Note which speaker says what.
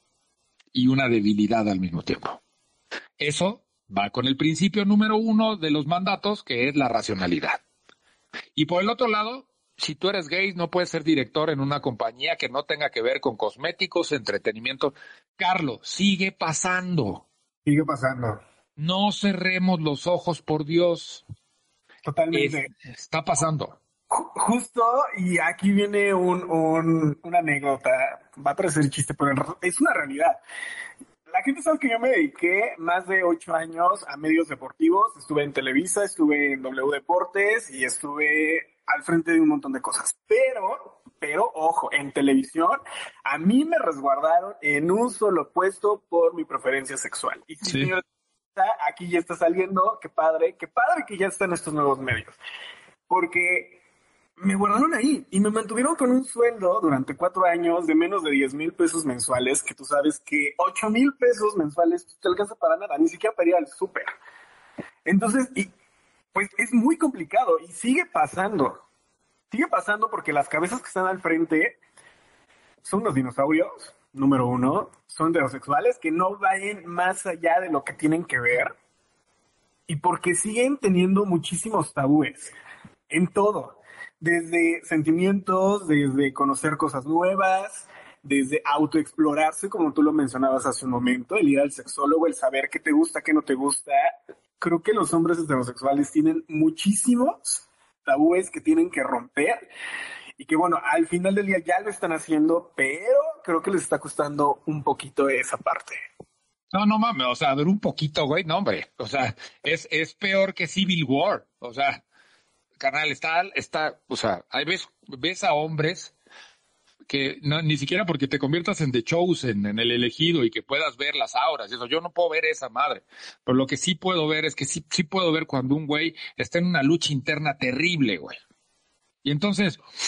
Speaker 1: y una debilidad al mismo tiempo. Eso va con el principio número uno de los mandatos, que es la racionalidad. Y por el otro lado, si tú eres gay, no puedes ser director en una compañía que no tenga que ver con cosméticos, entretenimiento. Carlos, sigue pasando.
Speaker 2: Sigue pasando.
Speaker 1: No cerremos los ojos, por Dios.
Speaker 2: Totalmente.
Speaker 1: está pasando.
Speaker 2: Justo, y aquí viene un, una anécdota, va a parecer chiste, pero es una realidad. La gente sabe que yo me dediqué más de ocho años a medios deportivos, estuve en Televisa, estuve en W Deportes y estuve al frente de un montón de cosas. Pero, pero, ojo, en televisión, a mí me resguardaron en un solo puesto por mi preferencia sexual. Y sí, señor, aquí ya está saliendo, qué padre, qué padre que ya están estos nuevos medios. Porque me guardaron ahí y me mantuvieron con un sueldo durante cuatro años de menos de 10 mil pesos mensuales, que tú sabes que 8 mil pesos mensuales te alcanza para nada, ni siquiera para ir al súper. Entonces, y, pues es muy complicado y sigue pasando. Sigue pasando porque las cabezas que están al frente son los dinosaurios, número uno, son heterosexuales que no vayan más allá de lo que tienen que ver y porque siguen teniendo muchísimos tabúes en todo desde sentimientos, desde conocer cosas nuevas, desde autoexplorarse, como tú lo mencionabas hace un momento, el ir al sexólogo, el saber qué te gusta, qué no te gusta. Creo que los hombres heterosexuales tienen muchísimos tabúes que tienen que romper y que bueno, al final del día ya lo están haciendo, pero creo que les está costando un poquito esa parte.
Speaker 1: No, no mames, o sea, a un poquito, güey, no, hombre, o sea, es, es peor que Civil War, o sea, carnal, está, está, o sea, hay ves, ves a hombres que no, ni siquiera porque te conviertas en The Chosen, en el elegido y que puedas ver las auras, eso, yo no puedo ver esa madre, pero lo que sí puedo ver es que sí, sí puedo ver cuando un güey está en una lucha interna terrible, güey. Y entonces,